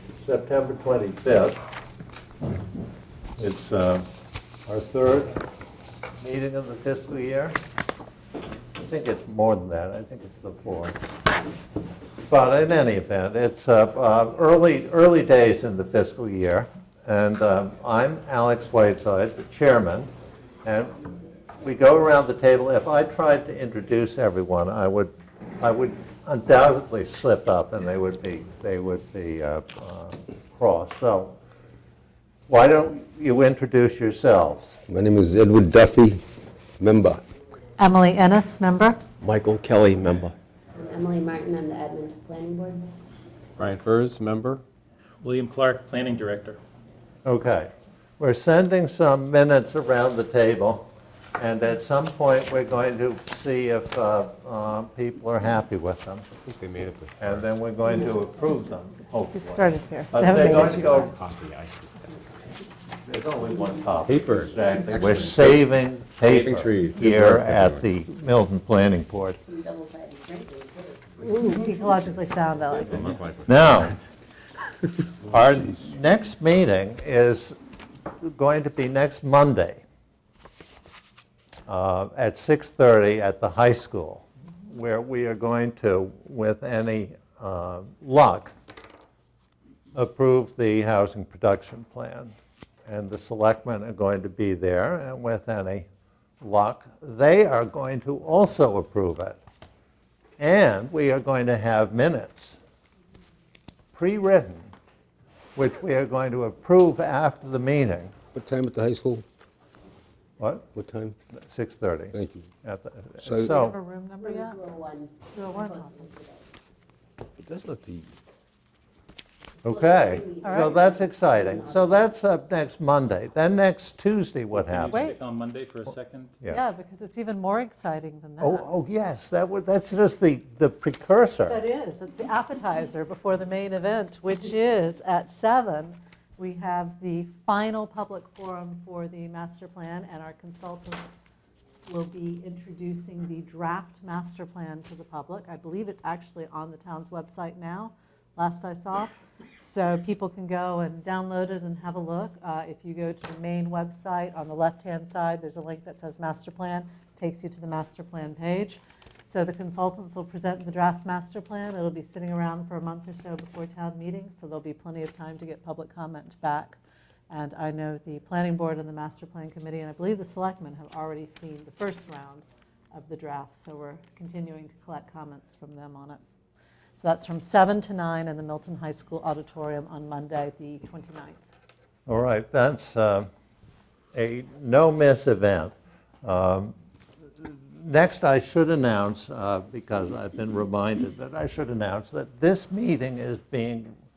September 25th. It's uh, our third meeting of the fiscal year. I think it's more than that, I think it's the fourth. But in any event, it's uh, uh, early, early days in the fiscal year, and um, I'm Alex Whiteside, the chairman, and we go around the table. If I tried to introduce everyone, I would, I would undoubtedly slip up and they would be, they would be uh, uh, cross. So why don't you introduce yourselves? My name is Edward Duffy, member. Emily Ennis, member. Michael Kelly, member. Emily Martin, I'm the admin to planning board. Brian Furs, member. William Clark, Planning Director. Okay. We're sending some minutes around the table, and at some point, we're going to see if uh, uh, people are happy with them, I think we made it this and then we're going to approve them, hopefully. You started here. But they're going to go Coffee, I see. There's only one copy. Paper. Exactly. We're saving Saving paper trees. here at the Milton Planning Board. Some double-sided print, we did it. Ooh, ecologically sound, I like it. Now, our next meeting is going to be next Monday uh, at 6:30 at the high school, where we are going to, with any uh, luck, approve the housing production plan. And the selectmen are going to be there, and with any luck, they are going to also approve it. And we are going to have minutes pre-written, which we are going to approve after the meeting. What time at the high school? What? What time? 6:30. Thank you. At the- So- Have a So, room number Room yet? 201. Two oh one, Posted awesome. today. But that's not the, okay. All So right. that's exciting. So that's up next Monday. Then next Tuesday, what Can you happens? Wait. stick on Monday for a second? Yeah, because it's even more exciting than that. Oh, oh, yes, that would, that's just the the precursor. That is, it's the appetizer before the main event, which is at seven. We have the final public forum for the master plan, and our consultants will be introducing the draft master plan to the public. I believe it's actually on the town's website now, last I saw. So people can go and download it and have a look. Uh, If you go to the main website, on the left-hand side, there's a link that says master plan, takes you to the master plan page. So the consultants will present the draft master plan. It'll be sitting around for a month or so before town meeting, so there'll be plenty of time to get public comment back. And I know the planning board and the master plan committee, and I believe the selectmen have already seen the first round of the draft, so we're continuing to collect comments from them on it. So that's from 7 to 9 in the Milton High School auditorium on Monday, the 29th. All right, that's uh, a no-miss event. Um, Next, I should announce, uh, because I've been reminded that I should announce, that this meeting is being